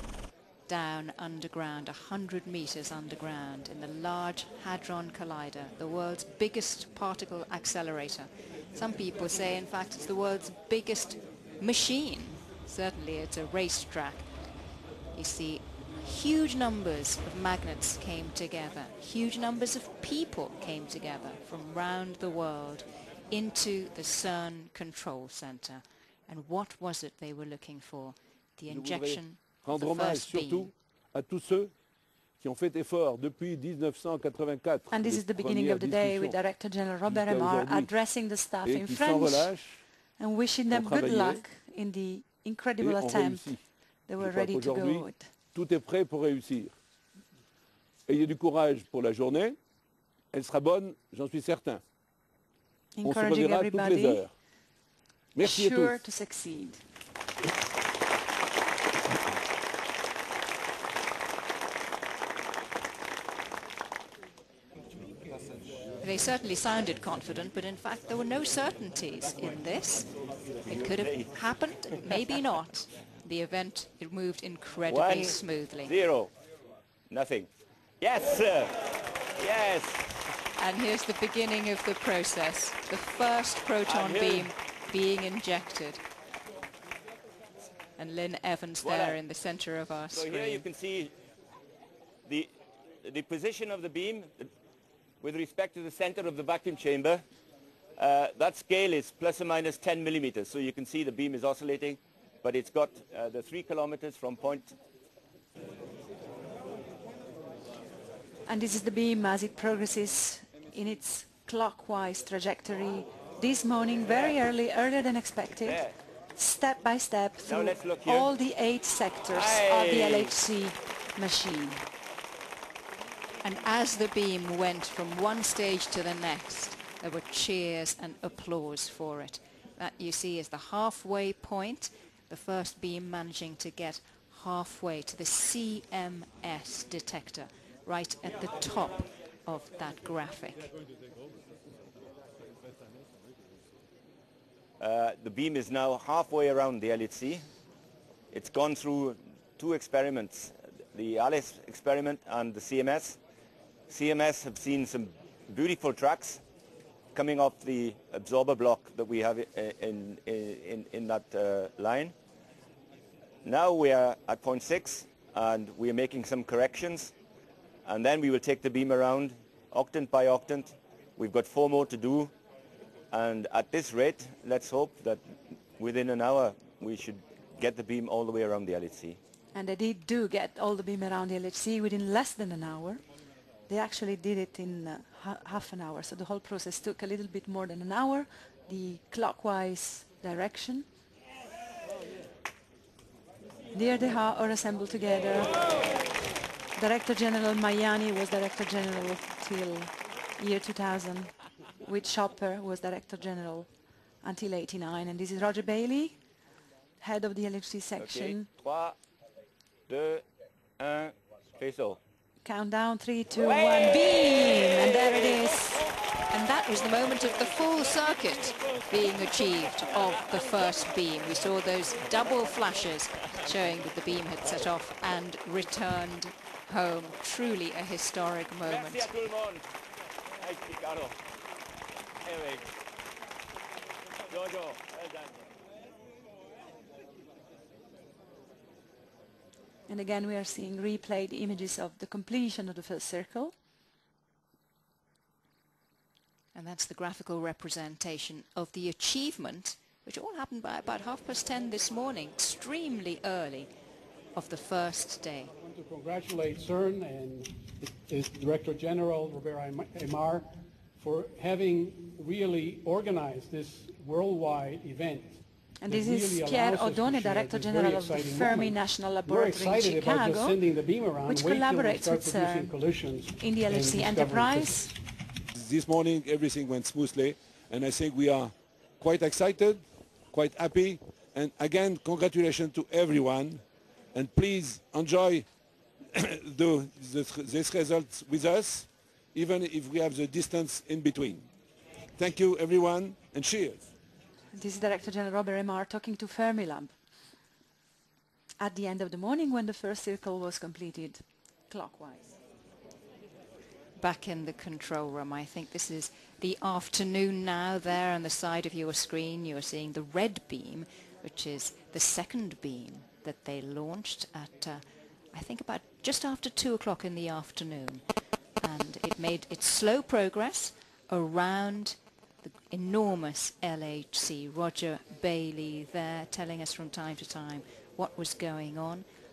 Down underground, 100 meters underground, in the Large Hadron Collider, the world's biggest particle accelerator. Some people say, in fact, it's the world's biggest machine. Certainly, it's a racetrack. You see huge numbers of magnets came together. Huge numbers of people came together from round the world into the CERN control center. And what was it they were looking for? The injection of the first beam. à tous ceux qui ont fait effort depuis 1984. And this is the beginning of the day with Director General Robert jusqu'à Aymar addressing the staff in qui French and wishing them good luck in the incredible attempt they were ready to go with. Tout est prêt pour réussir. Ayez du courage pour la journée. Elle sera bonne, j'en suis certain. On se reverra toutes les heures. Merci à sure tous. to succeed. They certainly sounded confident, but in fact there were no certainties in this. It could have happened, maybe not. The event, it moved incredibly One, smoothly. Zero. Nothing. Yes, sir. Yes. And here's the beginning of the process. The first proton beam being injected. And Lyn Evans there in the center of our So screen. here you can see the, the position of the beam with respect to the center of the vacuum chamber. Uh, that scale is plus or minus 10 millimeters. So you can see the beam is oscillating, but it's got uh, the three kilometers from point. And this is the beam as it progresses in its clockwise trajectory this morning, very early, earlier than expected, there. step by step through all the eight sectors of the LHC machine. And as the beam went from one stage to the next, there were cheers and applause for it. That you see is the halfway point, the first beam managing to get halfway to the CMS detector, right at the top of that graphic. Uh, the beam is now halfway around the LHC. It's gone through two experiments, the ALICE experiment and the CMS. CMS have seen some beautiful tracks coming off the absorber block that we have in, in, in that uh, line. Now we are at point 0.6 and we are making some corrections and then we will take the beam around octant by octant. We've got four more to do and at this rate, let's hope that within an hour we should get the beam all the way around the LHC. And they did do get all the beam around the LHC within less than an hour. They actually did it in uh, ha- half an hour, so the whole process took a little bit more than an hour. The clockwise direction. There they are, assembled together. Director General Maiani was Director General till year 2000, with Schopper was Director General until 89. And this is Roger Bailey, head of the LHC Okay, section. trois, deux, un, faisceau. Countdown, three, two, one, beam! And there it is. And that was the moment of the full circuit being achieved of the first beam. We saw those double flashes showing that the beam had set off and returned home. Truly a historic moment. And again, we are seeing replayed images of the completion of the first circle. And that's the graphical representation of the achievement, which all happened by about half past ten this morning, extremely early, of the first day. I want to congratulate CERN and its Director General, Robert Aymar, for having really organized this worldwide event. And this is Pier Oddone, Director General of the Fermi. National Laboratory in Chicago, sending the beam around. which Wait till we collaborates with CERN in the LHC Enterprise. This morning everything went smoothly and I think we are quite excited, quite happy and again congratulations to everyone and please enjoy the, the, this result with us even if we have the distance in between. Thank you, everyone, and cheers. This is Director General Robert Aymar talking to Fermilab at the end of the morning when the first circle was completed clockwise. Back in the control room, I think this is the afternoon now. There on the side of your screen, you're seeing the red beam, which is the second beam that they launched at, uh, I think, about just after 2 o'clock in the afternoon. And it made its slow progress around enormous LHC. Roger Bailey there telling us from time to time what was going on.